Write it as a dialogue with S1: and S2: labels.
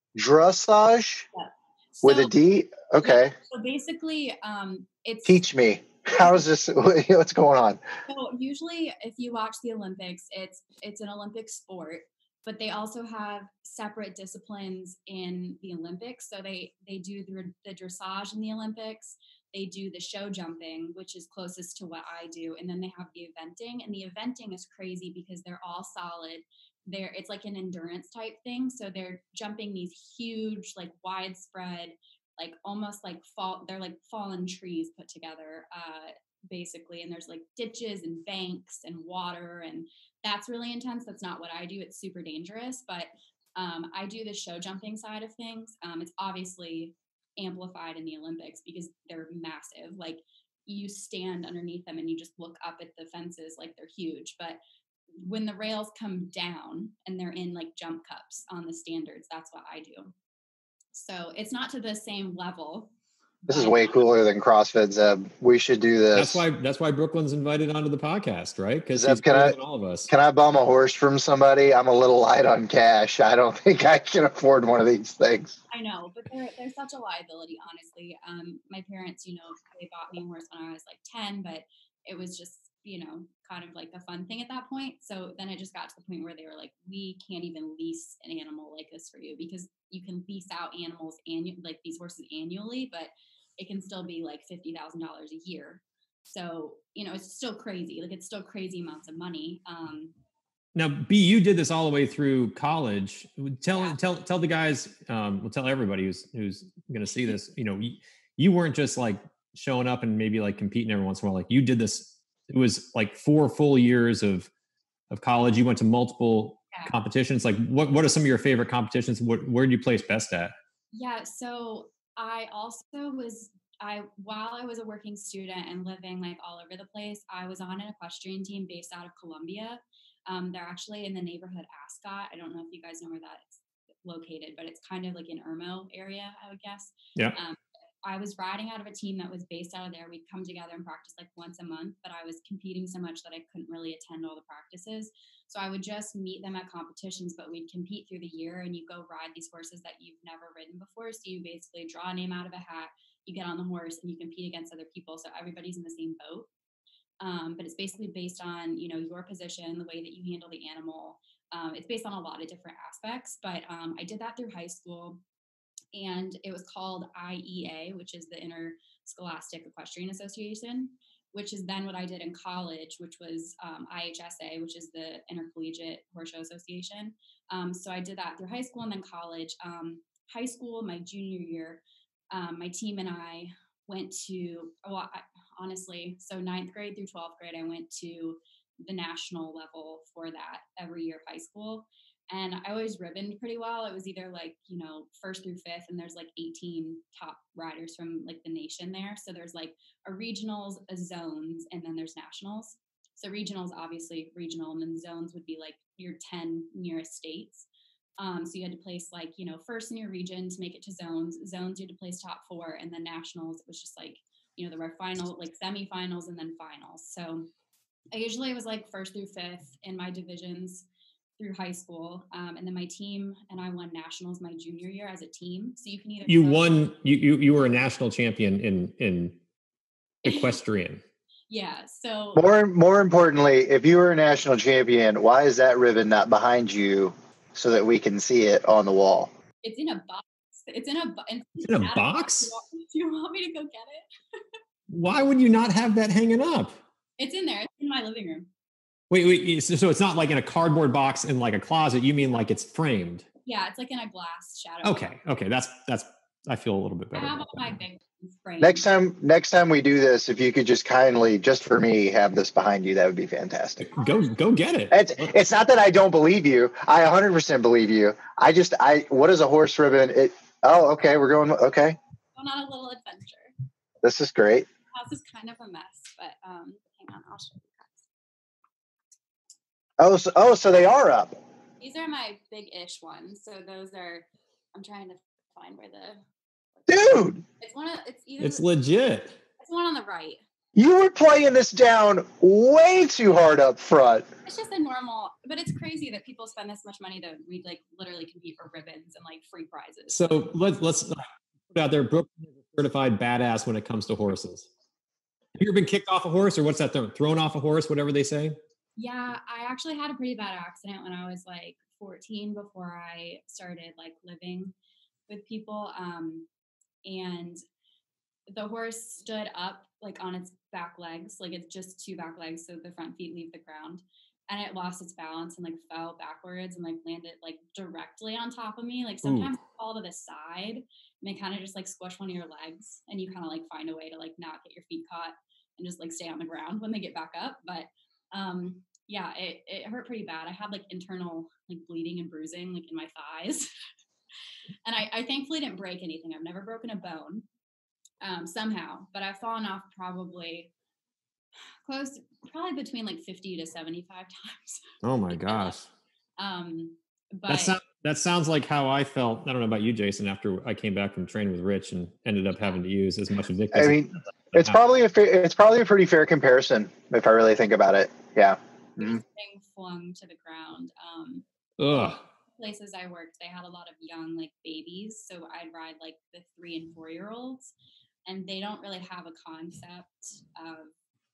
S1: Dressage?
S2: Yeah.
S1: So, With a D? Okay.
S2: So basically, um, it's.
S1: Teach me. How is this? What's going on?
S2: So usually, if you watch the Olympics, it's it's an Olympic sport, but they also have separate disciplines in the Olympics. So they they do the, dressage in the Olympics they do the show jumping, which is closest to what I do, and then they have the eventing. And the eventing is crazy because they're all solid. They're it's like an endurance type thing. So they're jumping these huge, like widespread, like almost like fall. They're like fallen trees put together, uh, basically. And there's like ditches and banks and water, and that's really intense. That's not what I do. It's super dangerous, but um, I do the show jumping side of things. Um, it's obviously amplified in the Olympics because they're massive. Like you stand underneath them and you just look up at the fences like they're huge. But when the rails come down and they're in like jump cups on the standards, that's what I do. So it's not to the same level
S1: this is way cooler than CrossFit, Zeb. We should do this.
S3: That's why. That's why Brooklin's invited onto the podcast, right? Because Zeb,
S1: can I,
S3: all of us.
S1: Can I bum a horse from somebody? I'm a little light on cash. I don't think I can afford one of these things.
S2: I know, but they're they're such a liability. Honestly, um, my parents, you know, they bought me a horse when I was like ten, but it was just you know kind of like a fun thing at that point. So then it just got to the point where they were like, we can't even lease an animal like this for you because you can lease out animals annual like these horses annually, but it can still be like $50,000 a year. So, you know, it's still crazy. Like it's still crazy amounts of money. Um,
S3: now, B, you did this all the way through college. Tell yeah. tell tell the guys. Um, we'll tell everybody who's who's going to see this. You know, you, you weren't just like showing up and maybe like competing every once in a while. Like you did this it was like four full years of of college. You went to multiple
S2: Yeah.
S3: competitions. Like, what what are some of your favorite competitions? What where do you place best at?
S2: Yeah, so I also was I while I was a working student and living like all over the place, I was on an equestrian team based out of Columbia. Um, they're actually in the neighborhood Ascot. I don't know if you guys know where that's located, but it's kind of like in Irmo area, I would guess.
S3: Yeah.
S2: Um, I was riding out of a team that was based out of there. We'd come together and practice like once a month, but I was competing so much that I couldn't really attend all the practices. So I would just meet them at competitions, but we'd compete through the year and you go ride these horses that you've never ridden before. So you basically draw a name out of a hat, you get on the horse and you compete against other people. So everybody's in the same boat. Um, but it's basically based on, you know, your position, the way that you handle the animal. Um, it's based on a lot of different aspects, but um, I did that through high school and it was called IEA, which is the Interscholastic Equestrian Association, which is then what I did in college, which was um, IHSA, which is the Intercollegiate Horse Show Association. Um, so I did that through high school and then college. Um, high school, my junior year, um, my team and I went to, well, I, honestly, so ninth grade through 12th grade, I went to the national level for that every year of high school and I always ribboned pretty well. It was either like, you know, first through fifth, and there's like 18 top riders from like the nation there. So there's like a regionals, a zones, and then there's nationals. So regionals, obviously regional, and then zones would be like your 10 nearest states. Um, so you had to place like, you know, first in your region to make it to zones. Zones, you had to place top four, and then nationals, it was just like, you know, there were final, like semifinals and then finals. So I usually was like first through fifth in my divisions through high school, um, and then my team and I won nationals my junior year as a team. So you can either
S3: You won. You you you were a national champion in in equestrian.
S2: Yeah. So
S1: More more importantly, if you were a national champion, why is that ribbon not behind you so that we can see it on the wall?
S2: it's in a box. It's in a bo-
S3: It's in a box?
S2: Do you want me to go get it?
S3: Why would you not have that hanging up?
S2: It's in there. It's in my living room.
S3: Wait, wait. So, so it's not like in a cardboard box in like a closet. You mean like it's framed?
S2: Yeah, it's like in a glass shadow. box.
S3: Okay, okay. That's that's. I feel a little bit
S2: I
S3: better.
S2: have all my
S3: that.
S2: big framed.
S1: Next time next time we do this, if you could just kindly, just for me, have this behind you, that would be fantastic.
S3: Go go get it.
S1: It's it's not that I don't believe you. I 100% believe you. I just I what is a horse ribbon? It oh okay, we're going okay.
S2: Going on a little adventure.
S1: This is great.
S2: House is kind of a mess, but um, hang on, I'll show you guys.
S1: Oh so, oh so they are up.
S2: These are my big-ish ones. So those are. I'm trying to find where the.
S1: Dude,
S2: It's one of. It's either.
S3: It's legit.
S2: it's one on the right.
S1: you were playing this down way too hard up front.
S2: It's just a normal, but it's crazy that people spend this much money to we like literally compete for ribbons and like free prizes.
S3: So let's let's put out there. Brooke is a certified badass when it comes to horses. Have you ever been kicked off a horse, or what's that term? Thrown off a horse, whatever they say.
S2: Yeah, I actually had a pretty bad accident when I was like 14 before I started like living with people. Um, and the horse stood up like on its back legs, like it's just two back legs, so the front feet leave the ground. And it lost its balance and like fell backwards and like landed like directly on top of me. Like sometimes they fall to the side and they kind of just like squish one of your legs and you kind of like find a way to like not get your feet caught and just like stay on the ground when they get back up. But um yeah, it, it hurt pretty bad. I had like internal like bleeding and bruising like in my thighs. and I, I thankfully didn't break anything. I've never broken a bone um, somehow, but I've fallen off probably close, probably between like 50 to 75 times.
S3: Oh my gosh.
S2: Um, but
S3: That sounds that sounds like how I felt. I don't know about you, Jason. After I came back from training with Rich and ended up having to use as much of it.
S1: I mean, it's probably a fair, it's probably a pretty fair comparison if I really think about it. Yeah. Mhm.
S2: being flung to the ground. Um,
S3: Ugh.
S2: places I worked, they had a lot of young like babies. So I'd ride like the three and four year olds, and they don't really have a concept of